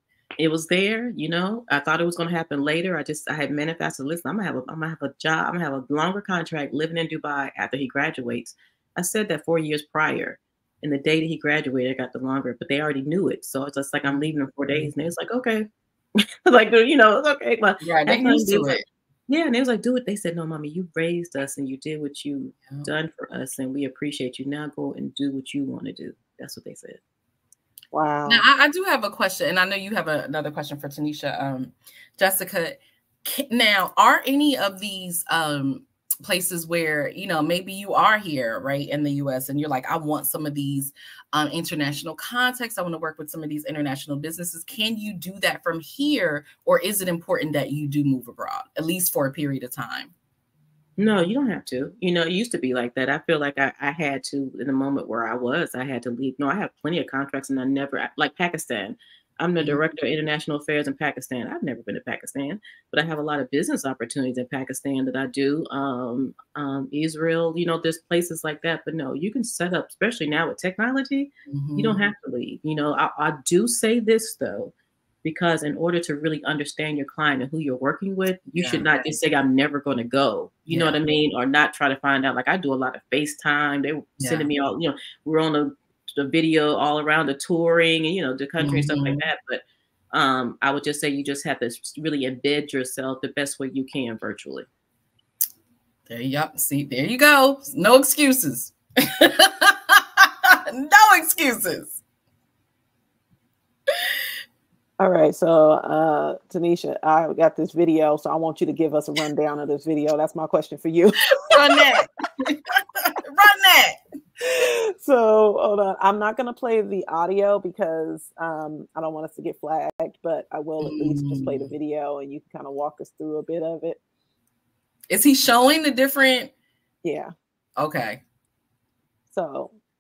it was there, you know. I thought it was going to happen later. I just I had manifested. Listen, I'm gonna have a I'm gonna have a job. I'm gonna have a longer contract living in Dubai after he graduates. I said that four years prior, and the day that he graduated, I got the longer. But they already knew it, so it's just like I'm leaving in four mm-hmm. days, and it's like okay, like you know, it's okay. But yeah, they used to it. Yeah, and they was like, do it. They said, no, mommy, you raised us and you did what you yeah. done for us, and we appreciate you. Now go and do what you want to do. That's what they said. Wow. Now I, I, do have a question, and I know you have a, another question for Tanisha. Um, Jessica, now are any of these um places where you know maybe you are here right in the US and you're like I want some of these um, international contacts I want to work with some of these international businesses can you do that from here or is it important that you do move abroad at least for a period of time no, you don't have to. You know, it used to be like that. I feel like I, I had to in the moment where I was, I had to leave. No, I have plenty of contracts and I never like Pakistan. I'm the mm-hmm. director of international affairs in Pakistan. I've never been to Pakistan, but I have a lot of business opportunities in Pakistan that I do. Um, um, Israel, you know, there's places like that. But no, you can set up, especially now with technology, mm-hmm. you don't mm-hmm. have to leave. You know, I, I do say this though because in order to really understand your client and who you're working with, you yeah. should not just say, I'm never going to go. You yeah. know what I mean? Or not try to find out. Like I do a lot of FaceTime. They were yeah. sending me all, you know, we're on the, the video all around the touring and, you know, the country mm-hmm. and stuff like mm-hmm. that. But um, I would just say you just have to really embed yourself the best way you can virtually. There you go. See, there you go. No excuses. no excuses. All right, so uh Tanisha, I got this video, so I want you to give us a rundown of this video. That's my question for you. Run that. Run that. So hold on. I'm not gonna play the audio because um I don't want us to get flagged, but I will at least just play the mm. video and you can kind of walk us through a bit of it. Is he showing the different? Yeah. Okay. So